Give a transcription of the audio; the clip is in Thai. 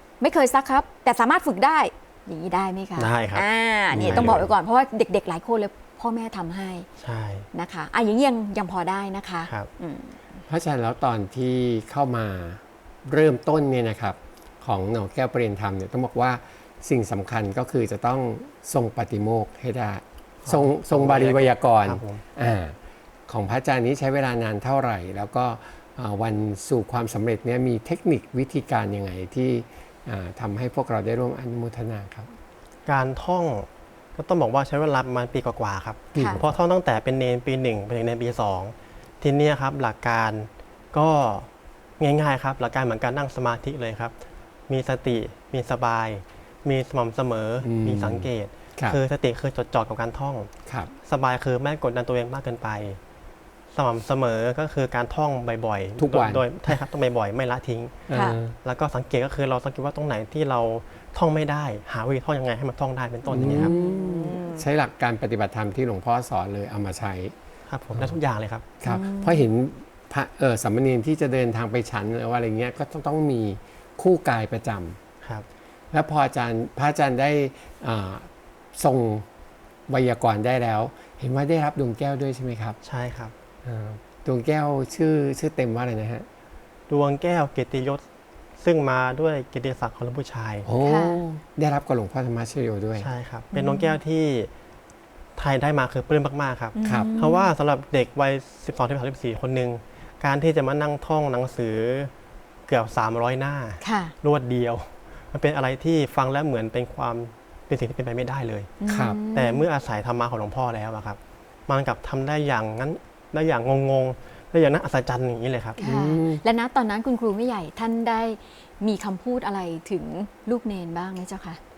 ไม่เคยซักครับ แต่สามารถฝึกได้อย่างนี้ได้ไหมคะได้ครับอ่านี่ได้ ต้องบอกเลยไว้ก่อนเพราะว่าเด็ก ๆ หลายคนเลย พ่อแม่ทำให้ใช่นะคะอะอย่างนี้ยังยังพอได้นะคะครับอืมเพราะฉะนั้นแล้วตอนที่เข้ามาเริ่มต้นเนี่ยนะครับของหนอแก้วประเรียนธรรมเนี่ยต้องบอกว่าสิ่งสำคัญก็คือจะต้องทรงปฏิโมกข์ให้ได้ทรงทรงบาลีไวยากรณ์ครับผมอ่าของพระอาจารย์นี้ใช้เวลานานเท่าไหร่ แล้วก็อ่าวันสู่ความสำเร็จเนี่ยมีเทคนิควิธีการยังไงที่อ่าทำให้พวกเราได้ร่วมอนุโมทนาครับ การท่อง ก็ต้องบอกว่าใช้เวลาประมาณปีกว่าๆครับค่ะเพราะท่องตั้งแต่เป็นเนนปีหนึ่งไปถึงเนนปีสองทีเนี้ยครับหลักการก็ง่ายๆครับหลักการเหมือนการนั่งสมาธิเลยครับ มีสติมีสบาย มีสม่ำเสมออืมมีสังเกตครับคือสติคือจดจ่อกับการท่องครับสบายคือไม่กดดันตัวเองมากเกินไป สม่ำเสมอก็คือการท่องบ่อยๆทุกวันโดยใช่ครับต้องบ่อยๆไม่ละทิ้งค่ะเออแล้วก็สังเกตก็คือเราสังเกตว่าตรงไหนที่เรา ท่องไม่ได้ หาวิธีท่องยังไงให้มันท่องได้เป็นต้นอย่างนี้ยครับอืมใช้หลักการปฏิบัติธรรมที่หลวงพ่อสอนเลยเอามาใช้ครับ ผมได้ทุกอย่างเลยครับ ครับ เพราะเห็นพระเออสามเณรที่จะเดินทางไปฉันหรือว่าอะไรเงี้ยก็ต้องต้องมีคู่กายประจำครับ แล้วพออาจารย์พระอาจารย์ได้อ่าทรงไวยากรณ์ได้แล้ว เห็นว่าได้รับดวงแก้วด้วยใช่ไหมครับใช่ครับ อ่าดวงแก้วชื่อชื่อเต็มว่าอะไรนะฮะ ดวงแก้วเกียรติยศ ซึ่งมาด้วยเกียรติศักดิ์ของหลวงผู้ชาย โอ้ค่ะ ได้รับกับหลวงพ่อธรรมชโยด้วย ใช่ครับ เป็นดวงแก้วที่ไทยได้มาคือปลื้มมากๆครับ ครับ เพราะว่าสำหรับเด็กวัย 12 13 14 คนหนึ่ง การที่จะมานั่งท่องหนังสือเกือบ 300 หน้า ค่ะรวดเดียว มันเป็นอะไรที่ฟังแล้วเหมือนเป็นความเป็นสิ่งที่เป็นไปไม่ได้เลย ครับแต่เมื่ออาศัยธรรมะของหลวงพ่อแล้วอะครับ มันกลับทำได้อย่างนั้นได้อย่างงง ๆได้อย่างน่าอัศจรรย์อย่างนี้เลยครับ ค่ะและณตอนนั้นคุณครูไม่ใหญ่ท่านได้มีคำพูดอะไรถึงลูกเนนบ้างไหมเจ้าคะ